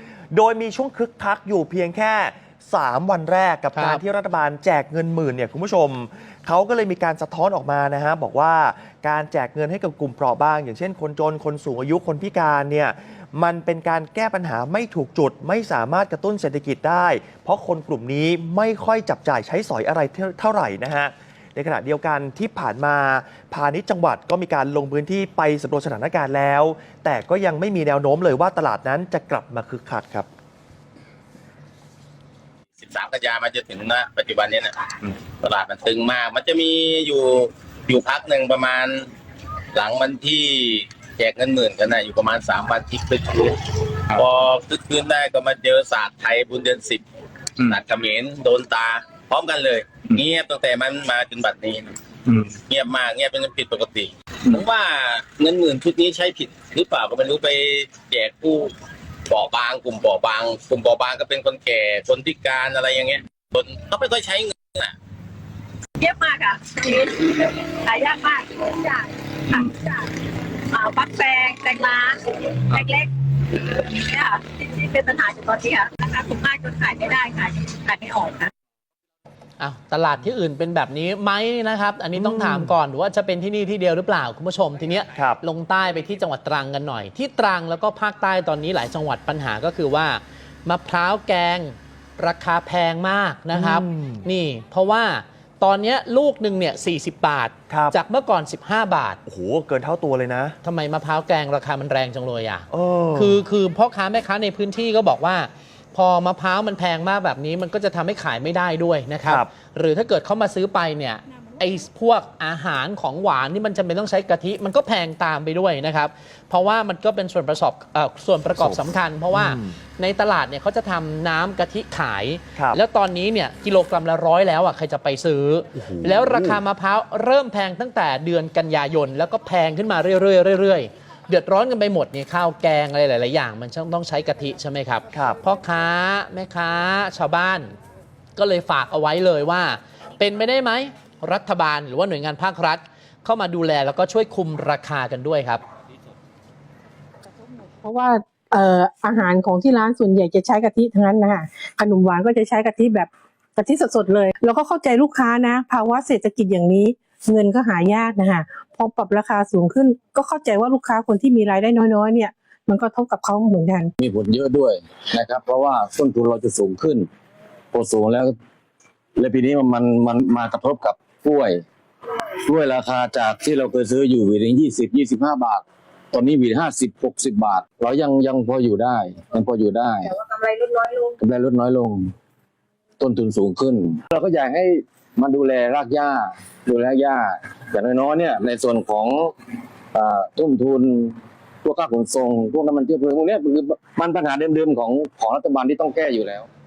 โดยมีช่วงคึกคักอยู่เพียงแค่ 3 วันแรกกับครับ การที่รัฐบาลแจกเงินหมื่นเนี่ยคุณผู้ชม เขาก็เลยมีการสะท้อนออกมานะฮะบอกว่าการแจกเงินให้กับกลุ่มเปราะบาง อย่างเช่นคนจนคนสูงอายุคนพิการเนี่ยมันเป็นการแก้ปัญหาไม่ถูกจุด ไม่สามารถกระตุ้นเศรษฐกิจได้ เพราะคนกลุ่มนี้ไม่ค่อยจับจ่ายใช้สอยอะไรเท่าไหร่นะฮะ ในขณะเดียวกันที่ผ่านมาพาณิชย์จังหวัดก็มีการลงพื้นที่ไปสำรวจสถานการณ์แล้ว แต่ก็ยังไม่มีแนวโน้มเลยว่าตลาดนั้นจะกลับมาคึกคักครับ 13กันยามาจนถึงณปัจจุบันเนี้นะตลาดมันตึงมาก มันจะมีอยู่อยู่พักหนึ่งประมาณ หลังวันที่แจกเงินหมื่นกันนะอยู่ประมาณสามวันที่คึกคืนพอคึกคืนได้ก็มาเจอศาสตร์ไทยบุญเดือนสิบศาสตร์เขมรโดนตา พร้อมกันเลย เงียบตั้งแต่มันมาจนบัดนี้เงียบมากเงียบเป็นผิดปกติผมว่าเงินหมื่นชุดนี้ใช้ผิดหรือเปล่าก็ไม่รู้ไปแจกผู้ เปราะบางกลุ่มเปราะบาง กลุ่มเปราะบางก็เป็นคนแก่คนพิการอะไรอย่างเงี้ยคนเขาไม่ค่อยใช้เงินอะเยอะมากค่ะขายยากมากทุกอย่างทุกอย่างอ่าฟักแปงแตงร้านเล็กๆเนี่ยค่ะที่เป็นปัญหาอยู่ตอนนี้ค่ะราคาถูกมากจนขายไม่ได้ขายขายไม่ออกนะ อ้าวตลาดที่อื่นเป็นแบบนี้ไหมนะครับ อันนี้ต้องถามก่อนว่าจะเป็นที่นี่ที่เดียวหรือเปล่าคุณผู้ชมทีเนี้ยครับลงใต้ไปที่จังหวัดตรังกันหน่อย ที่ตรังแล้วก็ภาคใต้ตอนนี้หลายจังหวัดปัญหาก็คือว่ามะพร้าวแกง ราคาแพงมากนะครับ อืมนี่เพราะว่าตอนเนี้ยลูกหนึ่งเนี่ย40 บาท ครับ จากเมื่อก่อน 15 บาทโอ้โหเกินเท่าตัวเลยนะทำไมมะพร้าวแกงราคามันแรงจังเลยอะ เออ คือคือพ่อค้าแม่ค้าในพื้นที่ก็บอกว่า พอมะพร้าวมันแพงมากแบบนี้มันก็จะทำให้ขายไม่ได้ด้วยนะครับ ครับหรือถ้าเกิดเขามาซื้อไปเนี่ยไอ้พวกอาหารของหวานที่มันจำเป็นต้องใช้กะทิมันก็แพงตามไปด้วยนะครับ เพราะว่ามันก็เป็นส่วนประกอบเอ่อส่วนประกอบสำคัญ เพราะว่าอืมในตลาดเนี่ยเขาจะทำน้ำกะทิขาย ครับ แล้วตอนนี้เนี่ยกิโลกรัมละร้อยแล้วอะใครจะไปซื้อโอ้โหแล้วราคามะพร้าวเริ่มแพงตั้งแต่เดือนกันยายน แล้วก็แพงขึ้นมาเรื่อยๆเรื่อยๆ เดือดร้อนกันไปหมดเนี่ยข้าวแกงอะไรหลาย ๆ อย่าง มันต้องใช้กะทิใช่ไหมครับครับพ่อค้าแม่ค้าชาวบ้าน ก็เลยฝากเอาไว้เลยว่า เป็นไปได้ไหมรัฐบาลหรือว่าหน่วยงานภาครัฐ เข้ามาดูแลแล้วก็ช่วยคุมราคากันด้วยครับ เพราะว่าเอ่ออาหารของที่ร้านส่วนใหญ่จะใช้กะทิทั้งนั้นนะคะขนมหวานก็จะใช้กะทิแบบกะทิสดๆเลย แล้วก็เข้าใจลูกค้านะ ภาวะเศรษฐกิจอย่างนี้เงินก็หายากนะคะพอปรับราคาสูงขึ้น ก็เข้าใจว่าลูกค้าคนที่มีรายได้น้อยๆ เนี่ย มันก็เท่ากับเขาเหมือนกัน มีผลเยอะด้วยนะครับ เพราะว่าต้นทุนเราจะสูงขึ้นพอสูงแล้วและปีนี้มันมันมันมากระทบกับกล้วยกล้วยราคาจากที่เราเคยซื้ออยู่หวีละยี่สิบยี่สิบห้าบาท ตอนนี้หวีห้าสิบหกสิบาท เรายังยังพออยู่ได้ยังพออยู่ได้แต่ว่ากำไรลดน้อยลงกำไรลดน้อยลง ต้นทุนสูงขึ้น เราก็อยากให้ มันดูแลรากหญ้า ดูแลรากหญ้า อย่างน้อยๆเนี่ยในส่วนของอ่าต้นทุนพวกค่าขนส่งพวกน้ำมันเชื้อเพลิงพวกเนี้ยมันคือมันปัญหาเดิมๆของของรัฐบาลที่ต้องแก้อยู่แล้ว